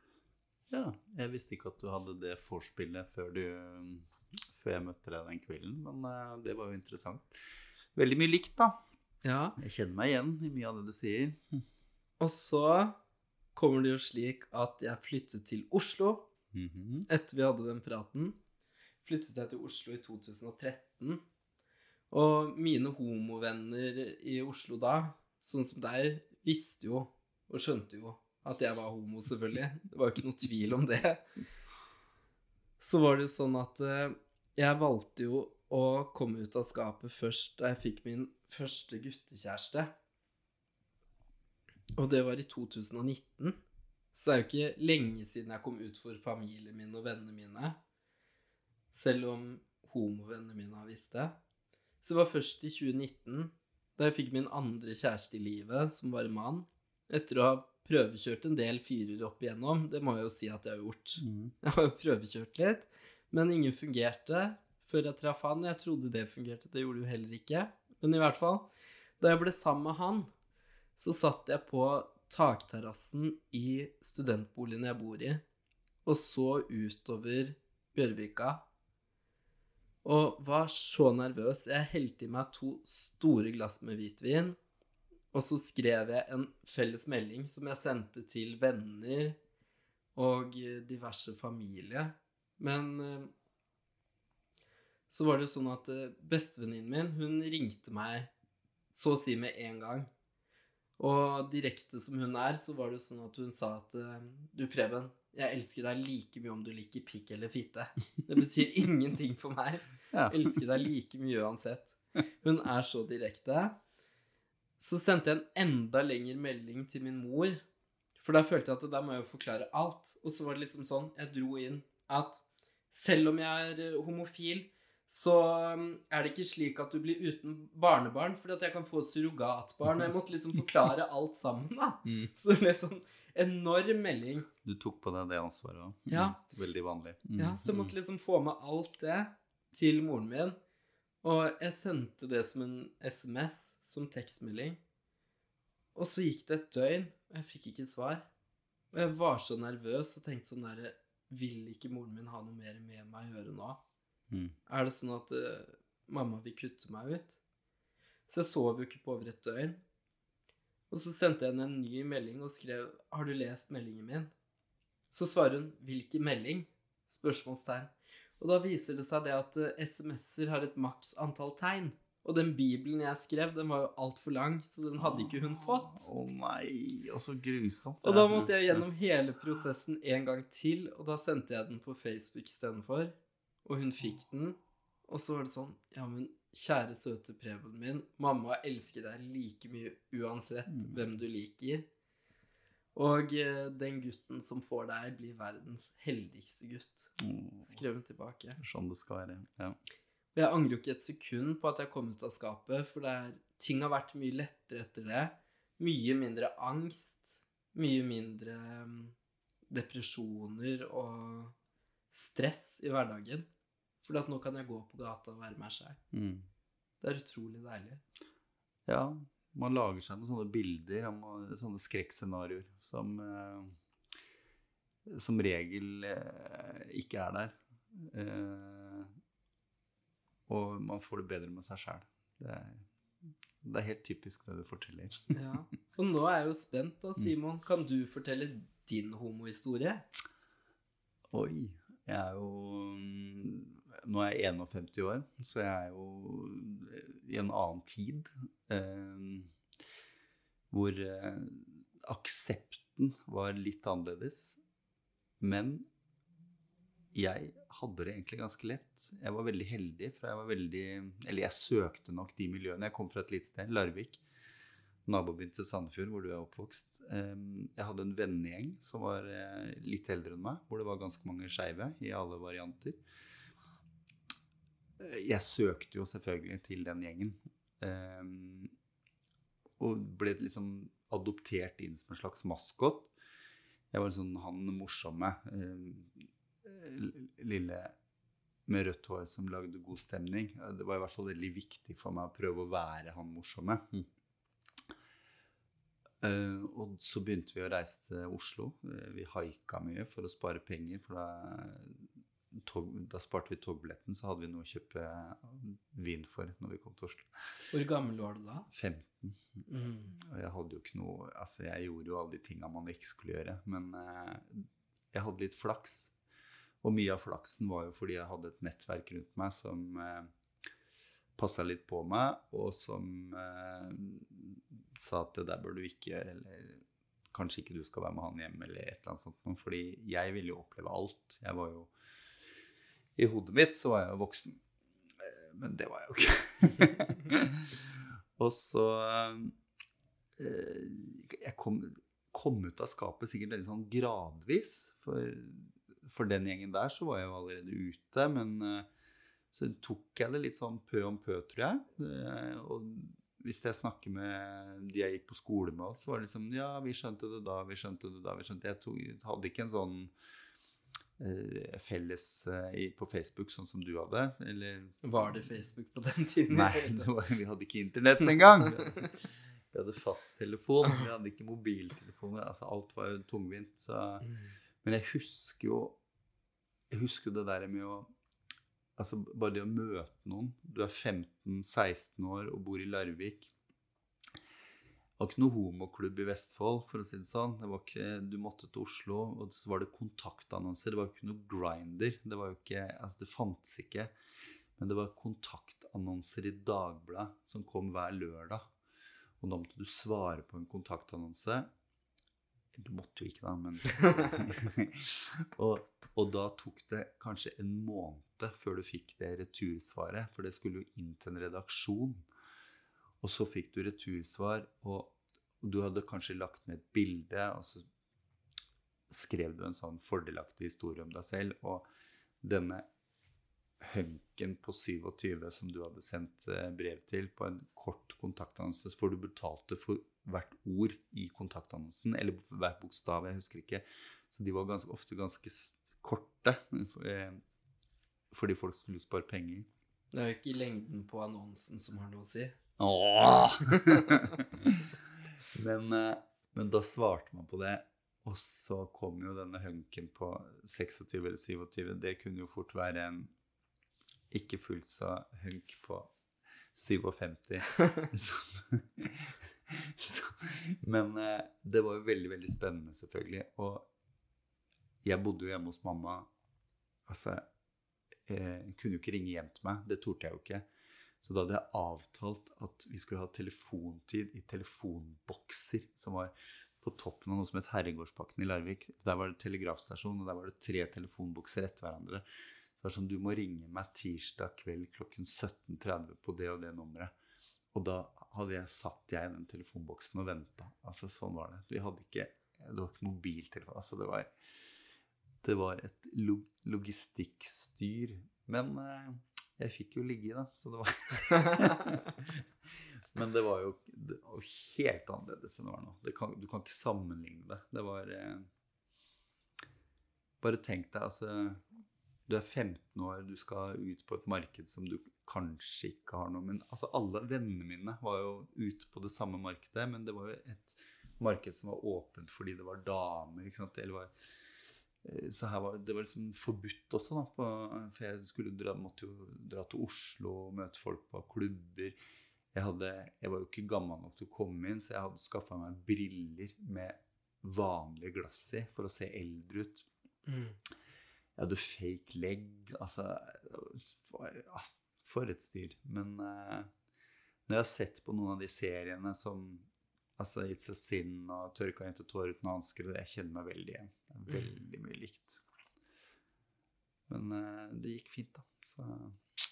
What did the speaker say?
Ja, jeg visste ikke at du hadde det vorspielet før, du- før jeg møtte deg den kvelden, men eh, det var jo interessant. Veldig mye likt, da. ja. Jeg kjenner meg igjen i mye av det du sier. Og så kommer det jo slik at jeg flyttet til Oslo Mhm. etter vi hadde den praten. Flyttet jeg til Oslo i 2013. Og mine homovenner i Oslo da, sånn som deg, visste jo og skjønte jo at jeg var homo, selvfølgelig. Det var jo ikke noe tvil om det. Så var det jo sånn at eh, jeg valgte jo å komme ut av skapet først da jeg fikk min første guttekjæreste. Og det var i 2019. Så det er jo ikke lenge siden jeg kom ut for familien min og vennene mine. Selv om homovennene mine har visst det. Så det var først i 2019, da jeg fikk min andre kjæreste i livet, som var en mann. Etter å ha prøvekjørt en del fyrer opp igjennom. Det må jeg jo si at jeg har gjort. Mm. Jeg har jo prøvekjørt litt, men ingen fungerte før jeg traff han. Jeg trodde det fungerte, det gjorde jo heller ikke. Men i hvert fall, da jeg ble sammen med han, så satt jeg på takterrassen i studentboligen jeg bor i, og så utover Bjørvika. Og var så nervøs. Jeg helte i meg to store glass med hvitvin, og så skrev jeg en felles melding som jeg sendte til venner og diverse familie. Men eh, så var det jo sånn at eh, bestevenninnen min, hun ringte meg så å si med en gang. Og direkte som hun er, så var det jo sånn at hun sa at eh, Du, Preben, jeg elsker deg like mye om du liker pikk eller fitte. Det betyr ingenting for meg. Jeg elsker deg like mye uansett. Hun er så direkte. Så sendte jeg en enda lengre melding til min mor. For da følte jeg at der må jeg jo forklare alt. Og så var det liksom sånn, jeg dro inn at selv om jeg er eh, homofil, så um, er det ikke slik at du blir uten barnebarn, fordi at jeg kan få surrogatbarn. Jeg måtte liksom forklare alt sammen, da. Mm. Så det ble sånn enorm melding. Du tok på deg det ansvaret òg. Ja. Veldig vanlig. Mm. Ja, så jeg måtte liksom få med alt det til moren min. Og jeg sendte det som en SMS, som tekstmelding. Og så gikk det et døgn, og jeg fikk ikke svar. Og jeg var så nervøs og tenkte sånn derre Vil ikke moren min ha noe mer med meg å gjøre nå? Mm. Er det sånn at uh, mamma vil kutte meg ut? Så jeg sov jo ikke på over et døgn. Og så sendte jeg henne en ny melding og skrev 'Har du lest meldingen min?' Så svarer hun 'Hvilken melding?' Spørsmålstegn. Og da viser det seg det at uh, SMS-er har et maks antall tegn. Og den bibelen jeg skrev, den var jo altfor lang, så den hadde ikke hun fått. Å nei, og så grusomt. Og da måtte jeg gjennom hele prosessen en gang til, og da sendte jeg den på Facebook istedenfor. Og hun fikk den. Og så var det sånn Ja, men kjære, søte Preben min, mamma elsker deg like mye uansett Mm. hvem du liker. Og eh, den gutten som får deg, blir verdens heldigste gutt. Skrev hun tilbake. Sånn det skal være. Ja. Og jeg angrer jo ikke et sekund på at jeg kom ut av skapet, for det er, ting har vært mye lettere etter det. Mye mindre angst. Mye mindre mm, depresjoner og stress i hverdagen. For nå kan jeg gå på gata og være meg sjæl. Mm. Det er utrolig deilig. ja, man lager seg noen sånne bilder, sånne skrekkscenarioer, som eh, som regel eh, ikke er der. Eh, og man får det bedre med seg sjæl. Det, er- det er helt typisk det du forteller. Ja. Og nå er jeg jo spent, da, Simon. Kan du fortelle din homohistorie? Oi. Jeg er jo mm, Nå er jeg 51 år, så jeg er jo i en annen tid. Eh, hvor eh, aksepten var litt annerledes. Men jeg hadde det egentlig ganske lett. Jeg var veldig heldig, for jeg var veldig Eller jeg søkte nok de miljøene. Jeg kom fra et lite sted, Larvik. Nabobyen til Sandefjord, hvor du er oppvokst. Jeg hadde en vennegjeng som var eh, litt eldre enn meg, hvor det var ganske mange skeive i alle varianter. Jeg søkte jo selvfølgelig til den gjengen. Um, og ble liksom adoptert inn som en slags maskot. Jeg var sånn han morsomme um, lille med rødt hår som lagde god stemning. Det var i hvert fall veldig viktig for meg å prøve å være han morsomme. Eh, og så begynte vi å reise til Oslo. Eh, vi haika mye for å spare penger, for da, tog, da sparte vi togbilletten, så hadde vi noe å kjøpe vin for når vi kom til Oslo. Hvor gammel var du da? 15. Mm. Og jeg hadde jo ikke noe Altså, jeg gjorde jo alle de tinga man ikke skulle gjøre, men eh, jeg hadde litt flaks. Og mye av flaksen var jo fordi jeg hadde et nettverk rundt meg som eh, passa litt på meg, og som eh, sa at det der bør du ikke gjøre, eller kanskje ikke du skal være med han hjem, eller et eller annet sånt. Fordi jeg ville jo oppleve alt. Jeg var jo I hodet mitt så var jeg jo voksen. Eh, Men det var jeg jo ikke. og så eh, Jeg kom, kom ut av skapet sikkert veldig sånn gradvis. For, for den gjengen der så var jeg jo allerede ute, men eh, så tok jeg det litt sånn pø om pø, tror jeg. Og hvis jeg snakker med de jeg gikk på skole med, så var det liksom Ja, vi skjønte det da, vi skjønte det da. vi skjønte Jeg tok, hadde ikke en sånn felles eh, på Facebook sånn som du hadde. Eller Var det Facebook på den tiden? Nei, det var, vi hadde ikke internett engang. Vi hadde fasttelefon, vi hadde ikke mobiltelefoner. altså Alt var jo tungvint. Så. Mm. Men jeg husker jo Jeg husker det der med å Altså bare det å møte noen. Du er 15-16 år og bor i Larvik. Det var ikke noe homoklubb i Vestfold, for å si det sånn. Det ikke, du måtte til Oslo, og så var det kontaktannonser. Det var jo ikke noe grinder. Det ikke, altså det fantes ikke. Men det var kontaktannonser i Dagbladet som kom hver lørdag. Og da måtte du svare på en kontaktannonse. Du måtte jo ikke, da, men og, og da tok det kanskje en måned før du fikk det retursvaret, for det skulle jo inn til en redaksjon. Og så fikk du retursvar, og, du hadde kanskje lagt med et bilde, og så skrev du en sånn fordelaktig historie om deg selv, og denne hunken på 27 som du hadde sendt eh, brev til på en kort kontaktannonse, for du betalte for hvert ord i kontaktannonsen, eller hvert bokstav, jeg husker ikke. Så de var ganske, ofte ganske korte, eh, fordi folk skulle spare penger. Det er jo ikke lengden på annonsen som har noe å si. Åh! men, eh, men da svarte man på det, og så kom jo denne hunken på 26 eller 27. Det kunne jo fort være en ikke fullt så hunk på 57. så, så, men eh, det var jo veldig, veldig spennende, selvfølgelig. Og jeg bodde jo hjemme hos mamma. Altså, jeg kunne jo ikke ringe hjem til meg. Det torde jeg jo ikke. Så da hadde jeg avtalt at vi skulle ha telefontid i telefonbokser, som var på toppen av noe som het Herregårdspakken i Larvik. Der var det telegrafstasjon, og der var det tre telefonbokser etter hverandre. Så det var sånn, du må ringe meg tirsdag kveld klokken 17.30 på det og det nummeret. Og da hadde jeg satt jeg i den telefonboksen og venta. Altså, sånn var det. Vi hadde ikke, det var ikke mobiltelefon. Altså, det var, det var et log logistikkstyr. Men eh, jeg fikk jo ligge i det, så det var Men det var jo det var helt annerledes enn det var nå. Det kan, du kan ikke sammenligne det. Det var eh, Bare tenk deg, altså Du er 15 år, du skal ut på et marked som du kanskje ikke har noe Men altså, alle vennene mine var jo ute på det samme markedet, men det var jo et marked som var åpent fordi det var damer, ikke sant. Eller var så her var, det var liksom forbudt også, da. På, for jeg skulle dra, måtte jo dra til Oslo og møte folk på klubber. Jeg, hadde, jeg var jo ikke gammel nok til å komme inn, så jeg hadde skaffa meg briller med vanlige glass i for å se eldre ut. Mm. Jeg hadde fake leg. Altså For et styr. Men uh, når jeg har sett på noen av de seriene som Altså It's a Sin og Tørka jente tårer uten hansker. Jeg kjenner meg veldig igjen. Det er veldig mye likt. Men eh, det gikk fint, da. Så